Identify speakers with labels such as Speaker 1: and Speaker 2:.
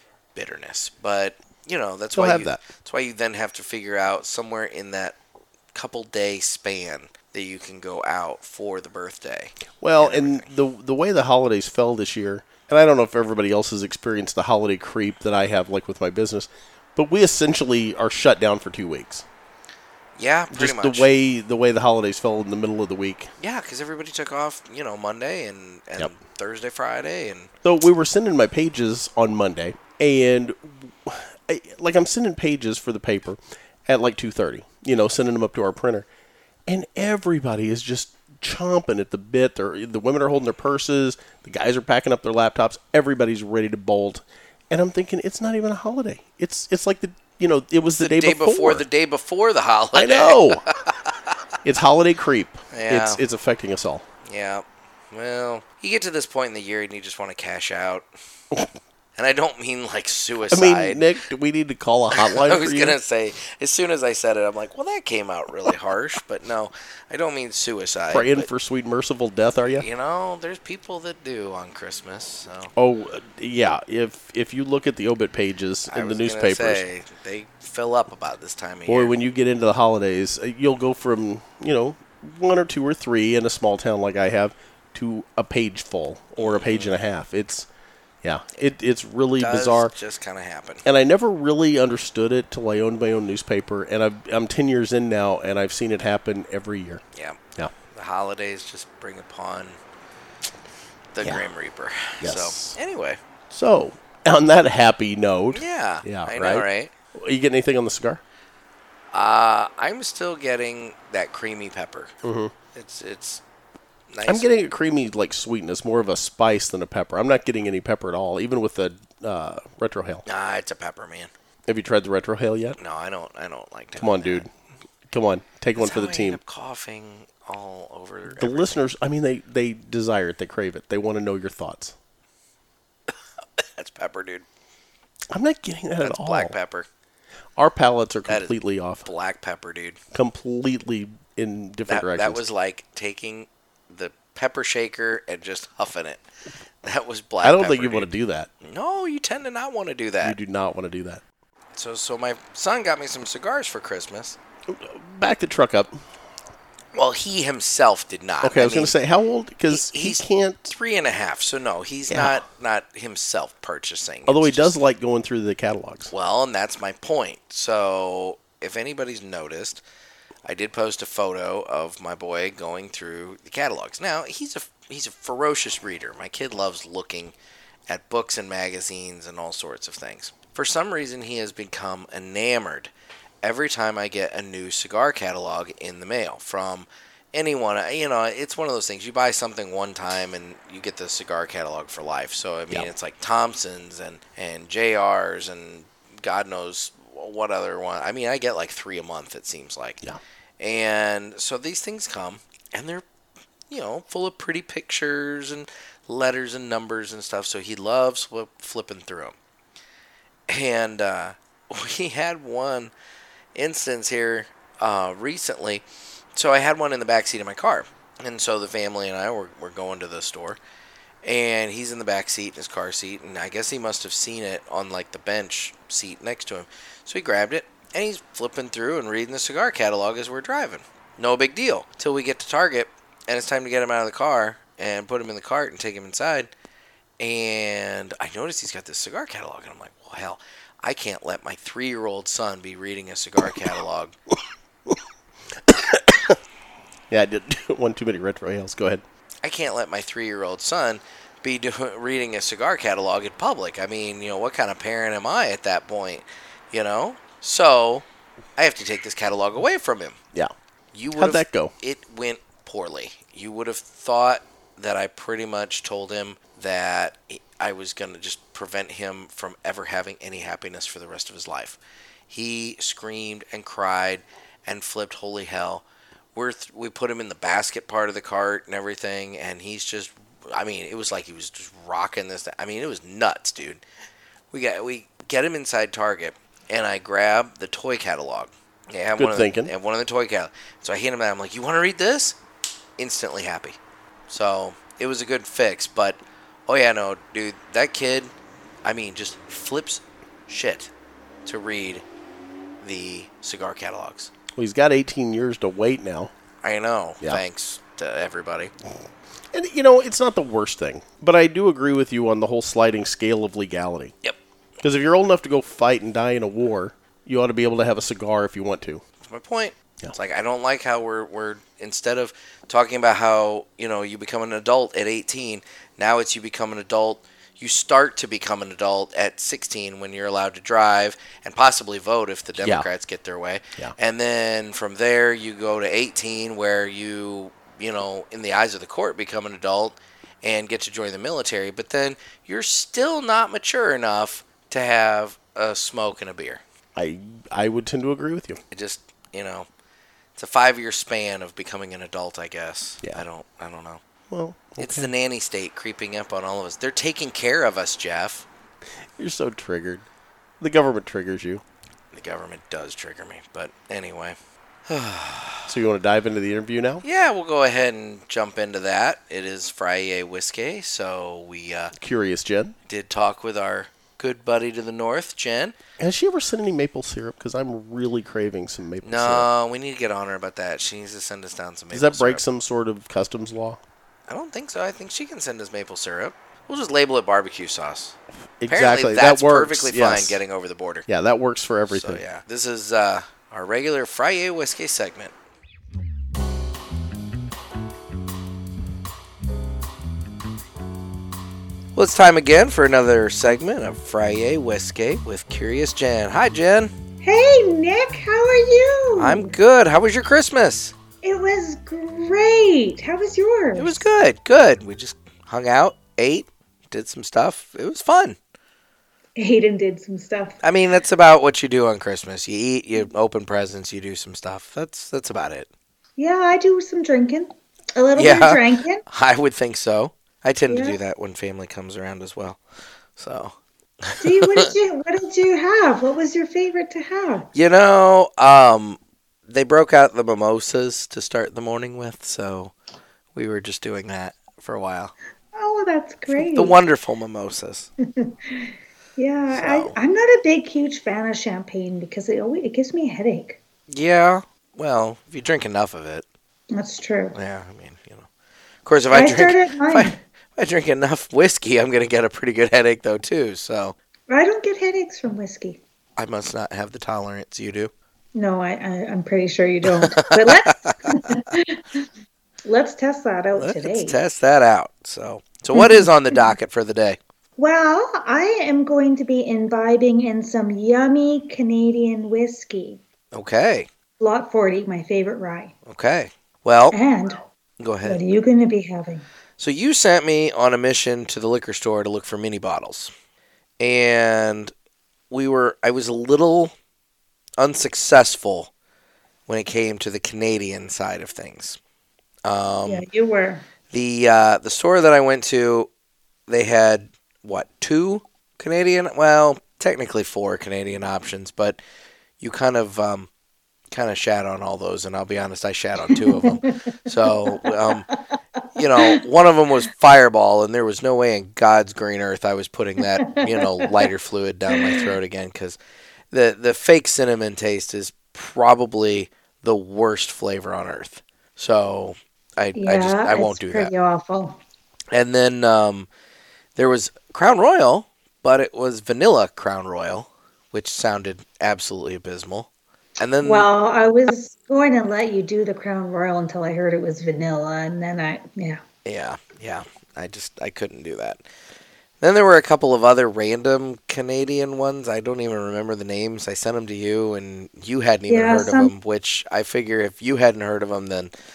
Speaker 1: bitterness. But you know that's
Speaker 2: You'll
Speaker 1: why
Speaker 2: have
Speaker 1: you,
Speaker 2: that.
Speaker 1: that's why you then have to figure out somewhere in that couple day span that you can go out for the birthday.
Speaker 2: Well, and the the way the holidays fell this year, and I don't know if everybody else has experienced the holiday creep that I have, like with my business, but we essentially are shut down for two weeks.
Speaker 1: Yeah, pretty
Speaker 2: Just
Speaker 1: much.
Speaker 2: the way the way the holidays fell in the middle of the week.
Speaker 1: yeah, because everybody took off, you know, Monday and, and
Speaker 2: Yep.
Speaker 1: Thursday, Friday, and
Speaker 2: So we were sending my pages on Monday, and I, like I'm sending pages for the paper at like 2:30. You know, sending them up to our printer, and everybody is just chomping at the bit. They're, the women are holding their purses, the guys are packing up their laptops. Everybody's ready to bolt, and I'm thinking it's not even a holiday. It's it's like the you know it was the, day,
Speaker 1: day before. the day before the holiday.
Speaker 2: I know. it's holiday creep.
Speaker 1: Yeah.
Speaker 2: It's it's affecting us all.
Speaker 1: Yeah. Well, you get to this point in the year and you just want to cash out. and I don't mean like
Speaker 2: I
Speaker 1: suicide.
Speaker 2: mean, Nick, do we need to call a hotline?
Speaker 1: I was
Speaker 2: for you?
Speaker 1: gonna say as soon as I said it, I'm like, well, that came out really harsh, but no, I don't mean suicide.
Speaker 2: praying
Speaker 1: but,
Speaker 2: for sweet merciful death are you
Speaker 1: you know, there's people that do on Christmas. So
Speaker 2: oh uh, yeah if if you look at the obit pages
Speaker 1: I
Speaker 2: in the
Speaker 1: was gonna
Speaker 2: newspapers
Speaker 1: say, they fill up about this time of
Speaker 2: boy
Speaker 1: year.
Speaker 2: when you get into the holidays uh, you'll go from you know one or two or three in a small town like i have to a page full or a page and a half it's yeah it, it's really
Speaker 1: Mm-hmm. Does
Speaker 2: bizarre
Speaker 1: just kind of happen.
Speaker 2: and I never really understood it till I owned my own newspaper, and I've, I'm ten years in now, and I've seen it happen every year.
Speaker 1: Yeah,
Speaker 2: Yeah,
Speaker 1: the holidays just bring upon the
Speaker 2: Yeah.
Speaker 1: Grim Reaper.
Speaker 2: Yes.
Speaker 1: So anyway,
Speaker 2: so on that happy note,
Speaker 1: yeah,
Speaker 2: Yeah,
Speaker 1: I
Speaker 2: right?
Speaker 1: know, right?
Speaker 2: you get anything on the cigar?
Speaker 1: Uh, I'm still getting that creamy pepper. Mm-hmm. It's it's nice.
Speaker 2: I'm getting a creamy like sweetness, more of a spice than a pepper. I'm not getting any pepper at all, even with the uh, retro hail.
Speaker 1: Nah, it's a pepper, man.
Speaker 2: Have you tried the retro hail yet?
Speaker 1: No, I don't. I don't like.
Speaker 2: Come on, dude. Come on, take one for the team.
Speaker 1: coughing all over.
Speaker 2: The listeners, I mean, they they desire it, they crave it, they want to know your thoughts.
Speaker 1: That's pepper, dude.
Speaker 2: I'm not getting that
Speaker 1: That's
Speaker 2: at all.
Speaker 1: black pepper.
Speaker 2: Our palates are
Speaker 1: That is
Speaker 2: completely off,
Speaker 1: Black pepper, dude.
Speaker 2: completely in
Speaker 1: That
Speaker 2: different directions.
Speaker 1: that was like taking the pepper shaker and just huffing it. That was black.
Speaker 2: I don't
Speaker 1: pepper,
Speaker 2: think you want to do that.
Speaker 1: to. No, you tend to not want to do that.
Speaker 2: You do not want to do that.
Speaker 1: So, so my son got me some cigars for Christmas.
Speaker 2: back the truck up.
Speaker 1: Well, he himself did not.
Speaker 2: Okay, I, was
Speaker 1: mean,
Speaker 2: going to say how old because
Speaker 1: he-
Speaker 2: he,
Speaker 1: he's-
Speaker 2: can't.
Speaker 1: three and a half. So no, he's
Speaker 2: Yeah.
Speaker 1: not not himself purchasing.
Speaker 2: Although he
Speaker 1: It's just-
Speaker 2: does like going through the catalogs.
Speaker 1: Well, and that's my point. So, if anybody's noticed, I did post a photo of my boy going through the catalogs. Now, he's a he's a ferocious reader. My kid loves looking at books and magazines and all sorts of things. For some reason, he has become enamored every time I get a new cigar catalog in the mail from anyone. You know, it's one of those things. You buy something one time and you get the cigar catalog for life. So I mean,
Speaker 2: Yeah.
Speaker 1: it's like Thompsons and and JRs and God knows what other one. I mean, I get like three a month. It seems like.
Speaker 2: Yeah.
Speaker 1: And so these things come and they're you know, full of pretty pictures and letters and numbers and stuff. So he loves flip, flipping through them. And uh, we had one instance here uh, recently. So I had one in the back seat of my car. And so the family and I were, were going to the store. And he's in the back seat in his car seat. And I guess he must have seen it on like the bench seat next to him. So he grabbed it and he's flipping through and reading the cigar catalog as we're driving. No big deal. Till we get to Target and it's time to get him out of the car and put him in the cart and take him inside. And I noticed he's got this cigar catalog, and I'm like, well, hell, I can't let my three year old son be reading a cigar catalog.
Speaker 2: Yeah, I did one too many retro ales. Go ahead.
Speaker 1: I can't let my three year old son be doing, reading a cigar catalog in public. I mean, you know, what kind of parent am I at that point? You know? So I have to take this catalog away from him.
Speaker 2: Yeah.
Speaker 1: You would
Speaker 2: How'd that go?
Speaker 1: It went poorly. You would have thought that I pretty much told him that I was going to just prevent him from ever having any happiness for the rest of his life. He screamed and cried and flipped holy hell. We're th- we put him in the basket part of the cart and everything, and he's just. I mean, it was like he was just rocking this. I mean, it was nuts, dude. We got we get him inside Target, and I grab the toy catalog. They have
Speaker 2: Good
Speaker 1: one of the-
Speaker 2: thinking.
Speaker 1: they have one of the toy catalog. So I hand him that. I'm like, "You want to read this?" Instantly happy. So it was a good fix, but oh yeah, no, dude, that kid, I mean, just flips shit to read the cigar catalogs.
Speaker 2: Well, he's got 18 years to wait now.
Speaker 1: I know.
Speaker 2: Yeah.
Speaker 1: Thanks to everybody.
Speaker 2: And, you know, it's not the worst thing. But I do agree with you on the whole sliding scale of legality.
Speaker 1: Yep.
Speaker 2: Because if you're old enough to go fight and die in a war, you ought to be able to have a cigar if you want to.
Speaker 1: That's my point.
Speaker 2: Yeah.
Speaker 1: It's like I don't like how we're we're instead of talking about how you know you become an adult at 18, now it's you become an adult. You start to become an adult at 16 when you're allowed to drive and possibly vote if the Democrats get their way.
Speaker 2: Yeah.
Speaker 1: And then from there you go to 18 where you you know in the eyes of the court become an adult and get to join the military, but then you're still not mature enough to have a smoke and a beer.
Speaker 2: I I would tend to agree with you.
Speaker 1: It just you know, it's a five year span of becoming an adult, I guess.
Speaker 2: Yeah.
Speaker 1: I don't I don't know.
Speaker 2: Well,
Speaker 1: It's the nanny state creeping up on all of us. They're taking care of us, Jeff.
Speaker 2: you're so triggered. The government triggers you.
Speaker 1: The government does trigger me, but anyway.
Speaker 2: So you want to dive into the interview now?
Speaker 1: Yeah, we'll go ahead and jump into that. It is Friday Whiskey, so we uh,
Speaker 2: Curious, Jen.
Speaker 1: did talk with our good buddy to the north, Jen.
Speaker 2: Has she ever sent any maple syrup? Because I'm really craving some maple syrup.
Speaker 1: No, we need to get on her about that. She needs to send us down some maple
Speaker 2: Does that break
Speaker 1: syrup.
Speaker 2: some sort of customs law?
Speaker 1: I don't think so. I think she can send us maple syrup. We'll just label it barbecue sauce.
Speaker 2: Exactly.
Speaker 1: Apparently, that's
Speaker 2: that works.
Speaker 1: perfectly
Speaker 2: yes.
Speaker 1: fine getting over the border.
Speaker 2: Yeah, that works for everything.
Speaker 1: So yeah, this is uh, our regular Friday whiskey segment. Well, it's time again for another segment of Friday Whiskey with Curious Jen. Hi, Jen.
Speaker 3: Hey Nick, how are you?
Speaker 1: I'm good. How was your Christmas?
Speaker 3: It was great. How was yours?
Speaker 1: It was good. Good. We just hung out, ate, did some stuff. It was fun.
Speaker 3: Hayden did some stuff.
Speaker 1: I mean, that's about what you do on Christmas. You eat, you open presents, you do some stuff. That's that's about it.
Speaker 3: Yeah, I do some drinking. A little bit
Speaker 1: Yeah.
Speaker 3: of drinking.
Speaker 1: I would think so. I tend to
Speaker 3: Yeah.
Speaker 1: do that when family comes around as well. So,
Speaker 3: See, what did you what did you have? What was your favorite to have?
Speaker 1: you know, um, they broke out the mimosas to start the morning with. So we were just doing that for a while.
Speaker 3: Oh, that's great.
Speaker 1: The wonderful mimosas.
Speaker 3: yeah,
Speaker 1: So.
Speaker 3: I, I'm not a big huge fan of champagne because it always it gives me a headache.
Speaker 1: Yeah. Well, if you drink enough of it,
Speaker 3: That's true.
Speaker 1: yeah. I mean, you know. Of course, if I,
Speaker 3: I
Speaker 1: drink,
Speaker 3: started
Speaker 1: if
Speaker 3: mine.
Speaker 1: I, if I drink enough whiskey, I'm gonna get a pretty good headache though too. So
Speaker 3: I don't get headaches from whiskey.
Speaker 1: I must not have the tolerance you do.
Speaker 3: No, I, I I'm pretty sure you don't. But let's let's test that out
Speaker 1: Let's
Speaker 3: today.
Speaker 1: test that out. So, so what is on the docket for the day?
Speaker 3: well, I am going to be imbibing in some yummy Canadian whiskey,
Speaker 1: Okay,
Speaker 3: Lot 40, my favorite rye.
Speaker 1: okay. Well,
Speaker 3: And
Speaker 1: go
Speaker 3: what are
Speaker 1: ahead.
Speaker 3: you going to be having?
Speaker 1: So you sent me on a mission to the liquor store to look for mini bottles, and we were. I was a little unsuccessful when it came to the Canadian side of things. Um,
Speaker 3: yeah, you were.
Speaker 1: The uh, the store that I went to, they had what two Canadian? Well, technically four Canadian options, but you kind of um, kind of shat on all those, and I'll be honest, I shat on two of them. so um, you know, one of them was Fireball, and there was no way in God's green earth I was putting that you know lighter fluid down my throat again because the the fake cinnamon taste is probably the worst flavor on earth. So. I,
Speaker 3: Yeah,
Speaker 1: I just I won't
Speaker 3: it's
Speaker 1: do that.
Speaker 3: pretty awful.
Speaker 1: And then um, there was Crown Royal, but it was vanilla Crown Royal, which sounded absolutely abysmal. And then
Speaker 3: Well, I was going to let you do the Crown Royal until I heard it was vanilla, and then I yeah.
Speaker 1: yeah, yeah, I just I couldn't do that. Then there were a couple of other random Canadian ones. I don't even remember the names. I sent them to you, and you hadn't even
Speaker 3: Yeah,
Speaker 1: heard
Speaker 3: some-
Speaker 1: of them. Which I figure if you hadn't heard of them, then